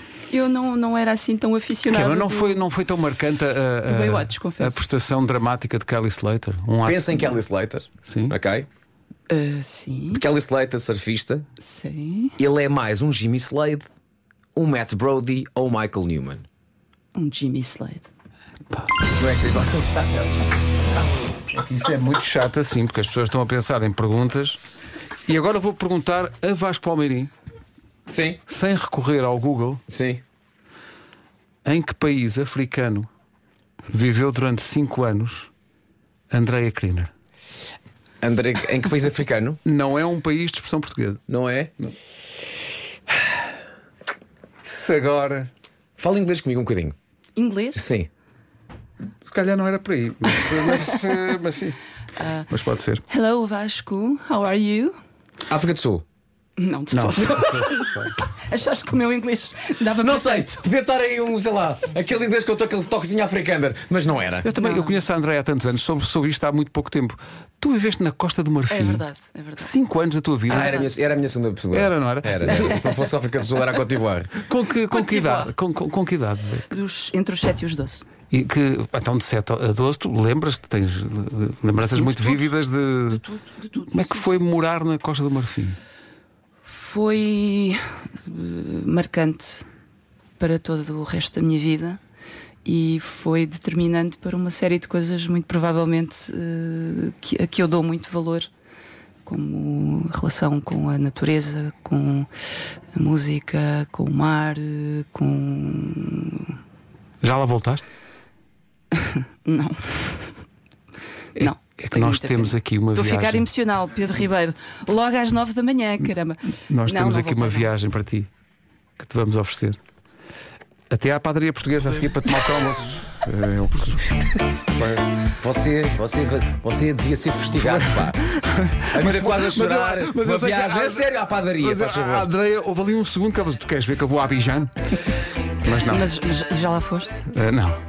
eu não, não era assim tão aficionada. Mas não do- foi, não foi tão marcante a, a- Do Baywatch, a- confesso. a prestação dramática de Kelly Slater. Um ato- Pensa em Kelly Slater. Sim. Ok? Ah, sim, Kelly Slater, surfista. sim. Ele é mais um Jimmy Slade, um Matt Brody ou um Michael Newman. Um Jimmy Slade. Não é incrível? Isto é muito chato assim, porque as pessoas estão a pensar em perguntas. E agora vou perguntar a Vasco Palmeirim, Sim, sem recorrer ao Google, sim. em que país africano viveu durante 5 anos Andreia Kriner? André, em que país africano? Não é um país de expressão portuguesa. Não é? Se agora. Fala inglês comigo um bocadinho. Inglês? Sim. Se calhar não era por aí, mas, mas, eh, mas sim. Ah. Mas pode ser. Hello Vasco, how are you? África do Sul. Não, de Não. todo. Achaste que o meu inglês dava Não para sei, podia estar aí um, sei lá, aquele inglês que eu estou aquele toquezinho africander, mas não era. Eu também eu conheço a Andréia há tantos anos, soube sobre isto há muito pouco tempo. Tu viveste na Costa do Marfim. É verdade, é verdade. Cinco anos da tua vida. Ah, era, a minha, era a minha segunda pessoa. Era, não era? Era, era. Se não fosse África do Sul, era a Côte d'Ivoire. Com que, com que Continua. idade? Com, com, com que idade? Dos, entre os 7 e os 12. E que, então, de 7 a 12, tu lembras-te, tens eh, lembranças Sim, muito de tudo, vívidas de. de tudo. Como é que foi morar na Costa do Marfim? Foi eh, marcante para todo o resto da minha vida e foi determinante para uma série de coisas, muito provavelmente, eh, que, a que eu dou muito valor, como relação com a natureza, com a música, com o mar, eh, com. Já lá voltaste? Não. Não. É que foi nós muita temos pena. aqui uma Estou viagem. a ficar emocional, Pedro Ribeiro. Logo às nove da manhã, caramba. Nós Não, temos não aqui vou uma parar. viagem para ti. que te vamos oferecer. Até à padaria portuguesa a seguir para tomar o almoço. É o presunto. Você, você, você devia ser festigado, pá. A vida quase a eu- chorar. mas eu uma sei que viagem. há- A sério, à padaria, Mas, faz ah, favor. Andreia, houve ali um segundo que ela disse, tu queres ver que eu vou a Abidjan? Mas não, Mas j- já lá foste? Ah, não,